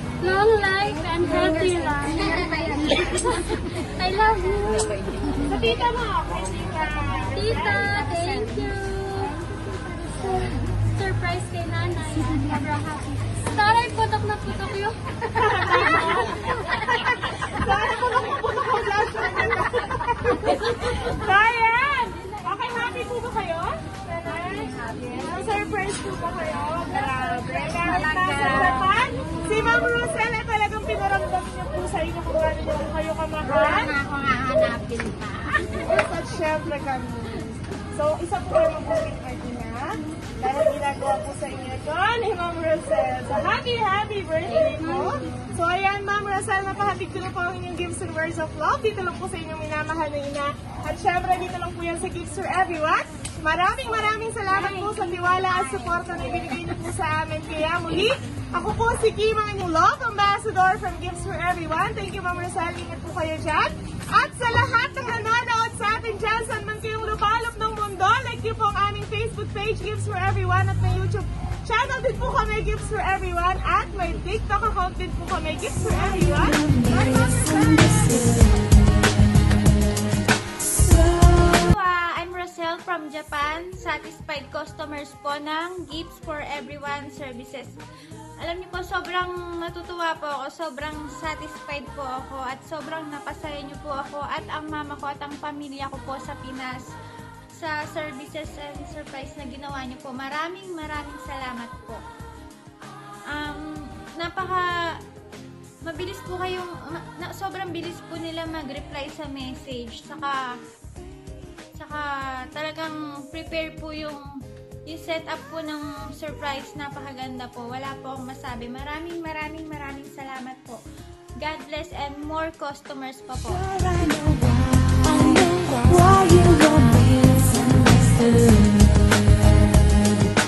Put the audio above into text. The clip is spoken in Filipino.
Long life and healthy life. I love you. Sa tita mo. Kay tita. Thank you. Surprise kay nanay. Sobrang happy. Taray, putok na putok yun. So, ayan. Okay, happy po ba kayo? Surprise po ba kayo? Grabe. Japan, si Ma'am Rosel gaano niyo po kayo kamahal. na ako nga hanapin pa. At syempre kami. So, isa po kayo mag-booking party na. Dahil ginagawa po sa inyo ito ni Ma'am Rosel. So, happy, happy birthday po. So, ayan, Ma'am Rosel, napahatid ko na po ang inyong gifts and words of love. Dito lang po sa inyong minamahal na ina. At syempre, dito lang po yan sa Gifts for Everyone. Maraming maraming salamat po sa tiwala at suporta na ibinigay niyo po sa amin. Kaya muli, ako po si Kim, ang inyong love ambassador from Gifts for Everyone. Thank you, Ma'am Rosel. Ingat po kayo dyan. At sa lahat ng nanonood sa atin dyan, saan man kayong lupalop ng mundo, like po ang aming Facebook page, Gifts for Everyone, at may YouTube channel din po kami, Gifts for Everyone, at may TikTok account din po kami, Gifts for Everyone. Uh, Satisfied customers po ng Gifts for Everyone services. Alam niyo po, sobrang natutuwa po ako, sobrang satisfied po ako, at sobrang napasaya niyo po ako, at ang mama ko at ang pamilya ko po sa Pinas sa services and surprise na ginawa niyo po. Maraming maraming salamat po. Um, napaka mabilis po kayong na, sobrang bilis po nila mag-reply sa message saka Tsaka talagang prepare po yung yung setup po ng surprise. Napakaganda po. Wala po akong masabi. Maraming maraming maraming salamat po. God bless and more customers pa po. Sure, I know why, I know why you